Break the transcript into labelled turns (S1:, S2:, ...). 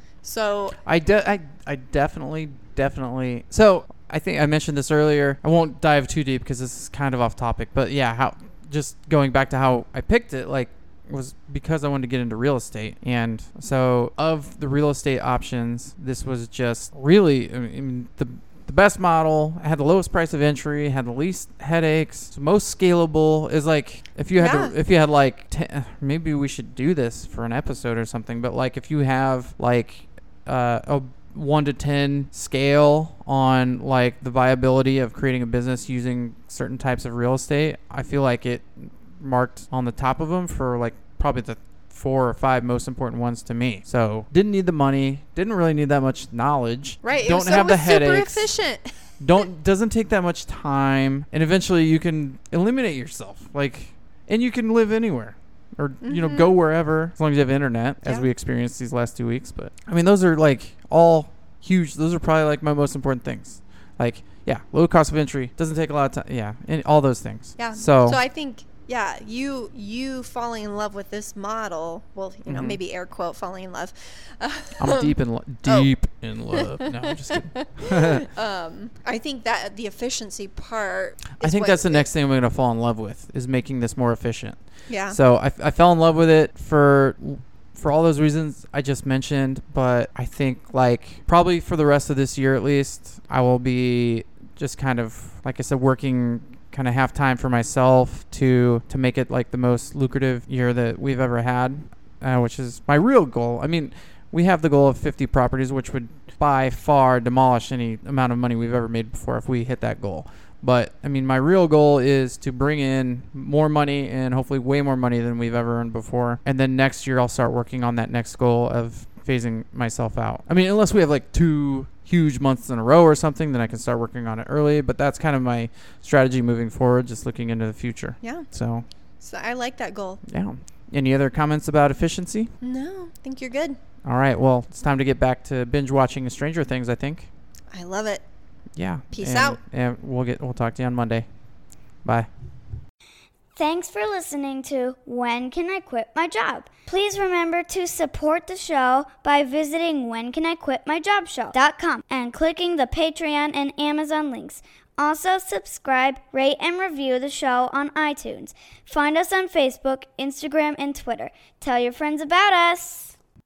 S1: So
S2: I, de- I, I definitely, definitely. So I think I mentioned this earlier. I won't dive too deep because this is kind of off topic. But yeah, how just going back to how I picked it, like was because I wanted to get into real estate. And so of the real estate options, this was just really I mean, the the best model, had the lowest price of entry, had the least headaches, most scalable. Is like if you had
S1: Yeah.
S2: to, if you had like ten, maybe we should do this for an episode or something. But like if you have like uh, a one to ten scale on like the viability of creating a business using certain types of real estate, I feel like it marked on the top of them for like probably the four or five most important ones to me. So didn't need the money, didn't really need that much knowledge.
S1: Right.
S2: Don't
S1: so
S2: have the
S1: was super efficient.
S2: Don't doesn't take that much time, and eventually you can eliminate yourself. Like, and you can live anywhere. Or you know, go wherever as long as you have internet, as
S1: Mm-hmm. Yeah.
S2: we experienced these last two weeks. But I mean, those are like all huge. Those are probably like my most important things. Like, yeah, low cost of entry doesn't take a lot of time. Yeah, and all those things.
S1: Yeah.
S2: So,
S1: I think yeah, you you falling in love with this model. Well, you know,
S2: Mhm.
S1: maybe air quote falling in love.
S2: I'm deep in lo-
S1: Oh.
S2: deep in love. No, I'm just kidding.
S1: um, I think that the efficiency part.
S2: I
S1: is
S2: think
S1: what-
S2: that's the next thing I'm going to fall in love with is making this more efficient.
S1: Yeah.
S2: So I, I fell in love with it for for all those reasons I just mentioned, but I think like probably for the rest of this year at least, I will be just kind of like I said working kind of half time for myself to to make it like the most lucrative year that we've ever had, uh, which is my real goal. I mean, we have the goal of 50 properties, which would by far demolish any amount of money we've ever made before if we hit that goal. But I mean, my real goal is to bring in more money and hopefully way more money than we've ever earned before. And then next year, I'll start working on that next goal of phasing myself out. I mean, unless we have like two huge months in a row or something, then I can start working on it early. But that's kind of my strategy moving forward, just looking into the future.
S1: yeah.
S2: So,
S1: So I like that goal.
S2: yeah. Any other comments about efficiency?
S1: No, I think you're good.
S2: All right. Well, it's time to get back to binge watching Stranger Things. I think.
S1: I love it.
S2: Yeah.
S1: Peace
S2: And-
S1: out.
S2: And we'll get. We'll talk to you on Monday. Bye.
S3: Thanks for listening to When Can I Quit My Job? Please remember to support the show by visiting whencanIQuitMyJobShow.com and clicking the Patreon and Amazon links. Also, subscribe, rate, and review the show on iTunes. Find us on Facebook, Instagram, and Twitter. Tell your friends about us.